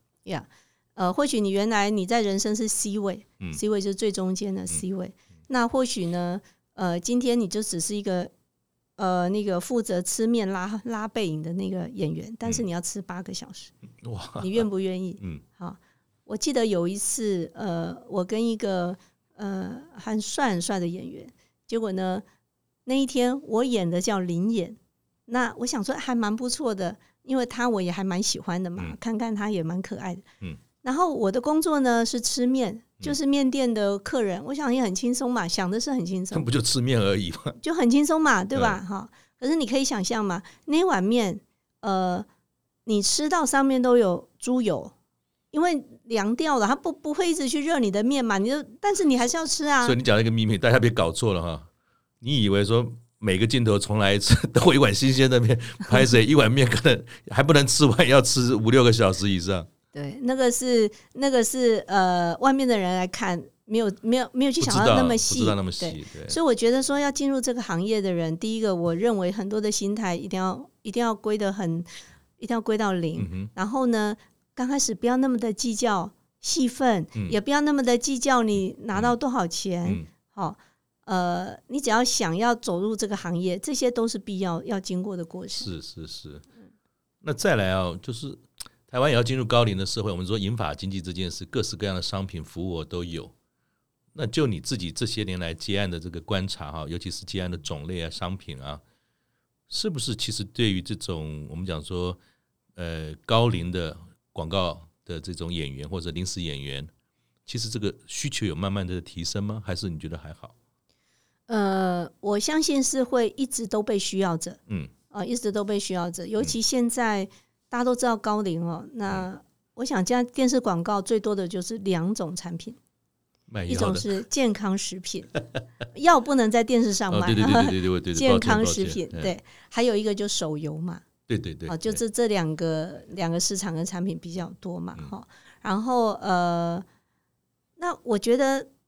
呀呃，或许你原来你在人生是 C 位、嗯 c 位就是最中间的 C 位，那或许呢，呃，今天你就只是一个。呃，那个负责吃面拉拉背影的那个演员，但是嗯你要吃八个小时，哇，你愿不愿意？嗯好，我记得有一次，呃，我跟一个呃很帅很帅的演员，结果呢，那一天我演的叫林演，那我想说还蛮不错的，因为他我也还蛮喜欢的嘛，嗯看看他也蛮可爱的。嗯，然后我的工作呢是吃面，就是面店的客人，我想也很轻松嘛，想的是很轻那松，不就吃面而已吗？就很轻松嘛，对吧？哈、可是你可以想象嘛，那碗面，呃，你吃到上面都有猪油，因为凉掉了，它不不会一直去热你的面嘛，你就，但是你还是要吃啊所以。你讲了一个秘密，大家别搞错了哈。你以为说每个镜头重来一次，等我一碗新鲜的面，拍 谁一碗面可能还不能吃完，要吃五六个小时以上，对，那个是那个是呃，外面的人来看，没有没有没有去不知想道到那么不细，知道那么对细，对，所以我觉得说要进入这个行业的人，第一个，我认为很多的心态一定要一定要归得很，一定要归到零。嗯哼然后呢，刚开始不要那么的计较戏份，嗯也不要那么的计较你拿到多少钱。嗯好、呃，你只要想要走入这个行业，这些都是必要要经过的过程。是是是。那再来啊，就是台湾也要进入高龄的社会，我们说银发经济这件事，各式各样的商品服务我都有。那就你自己这些年来接案的这个观察哈、尤其是接案的种类啊、商品啊，是不是其实对于这种我们讲说呃高龄的广告的这种演员或者临时演员，其实这个需求有慢慢的提升吗？还是你觉得还好？呃，我相信是会一直都被需要着。嗯嗯呃，一直都被需要着，尤其现在大家都知道高龄哦，那。我想这样电视广告最多的就是两种产品，卖一药种哎的。是健康食品， 药不能在电视上哦，卖，对对对对对对对对，健抱歉康抱食歉品，嗯对，还有一个就手游嘛，对对对，啊，就对这这两个两个市场跟产品比较多嘛，嗯哈、然后呃，那我觉得，